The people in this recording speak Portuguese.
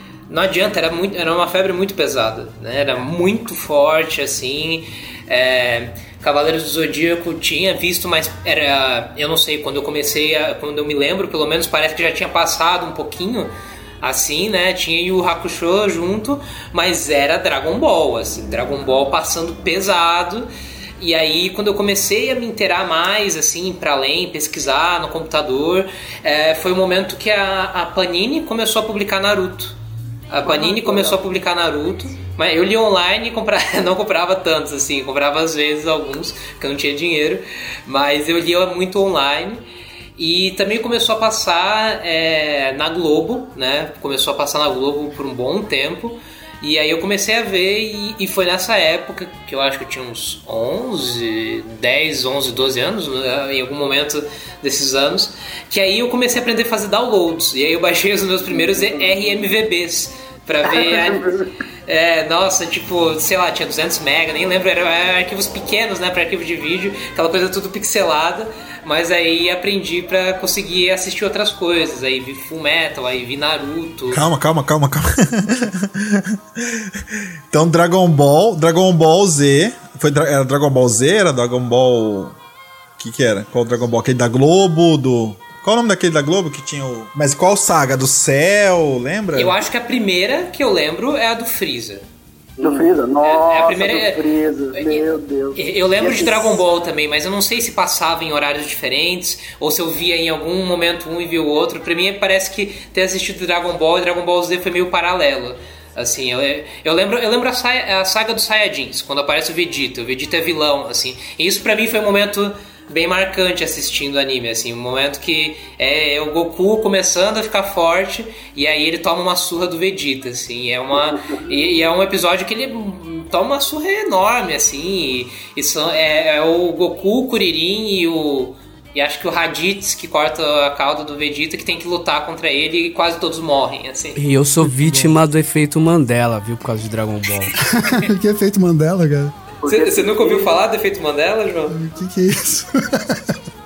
não adianta, era muito, era uma febre muito pesada, né? Era muito forte assim. É, Cavaleiros do Zodíaco tinha visto, mas era, eu não sei, quando eu comecei, a, quando eu me lembro, pelo menos parece que já tinha passado um pouquinho assim, né? Tinha Yu Hakusho junto, mas era Dragon Ball, assim, Dragon Ball passando pesado. E aí, quando eu comecei a me inteirar mais, assim, para além, pesquisar no computador, é, foi o momento que a, a Panini começou a publicar Naruto. A Panini começou a publicar Naruto, mas eu li online e comprava, não comprava tantos, assim, comprava às vezes alguns, porque eu não tinha dinheiro, mas eu lia muito online. E também começou a passar é, na Globo, né? Começou a passar na Globo por um bom tempo. E aí eu comecei a ver e, e foi nessa época que eu acho que eu tinha uns 11, 10, 11, 12 anos, né, em algum momento desses anos, que aí eu comecei a aprender a fazer downloads. E aí eu baixei os meus primeiros RMVBs pra ver... É, nossa, tipo, sei lá, tinha 200 mega, nem lembro, eram arquivos pequenos, né, para arquivo de vídeo, aquela coisa tudo pixelada, mas aí aprendi pra conseguir assistir outras coisas, aí vi Full Metal, aí vi Naruto. Calma, calma, calma, calma. então, Dragon Ball, Dragon Ball Z, foi era Dragon Ball Z, era Dragon Ball que que era? Qual Dragon Ball? Aquele da Globo, do Qual o nome daquele da Globo que tinha o Mas qual saga do céu, lembra? Eu acho que a primeira que eu lembro é a do Freeza. Do Freeza? Nossa, é a primeira- do Freeza. é- Meu Deus. Eu lembro de Dragon Ball também, mas eu não sei se passava em horários diferentes ou se eu via em algum momento um e via o outro. Pra mim parece que ter assistido Dragon Ball e Dragon Ball Z foi meio paralelo. Assim, eu, eu lembro, eu lembro a, saia- a saga dos Saiyajins, quando aparece o Vegeta. O Vegeta é vilão, assim. E isso pra mim foi um momento bem marcante assistindo o anime, assim, um momento que é o Goku começando a ficar forte e aí ele toma uma surra do Vegeta, assim, e é uma e, e é um episódio que ele toma uma surra enorme, assim, e, e são, é, é o Goku, o Kuririn e o e acho que o Raditz que corta a cauda do Vegeta que tem que lutar contra ele e quase todos morrem, assim. E eu sou vítima do efeito Mandela, viu? Por causa de Dragon Ball. que efeito Mandela, cara? Você nunca ouviu falar do efeito Mandela, João? O que, que é isso?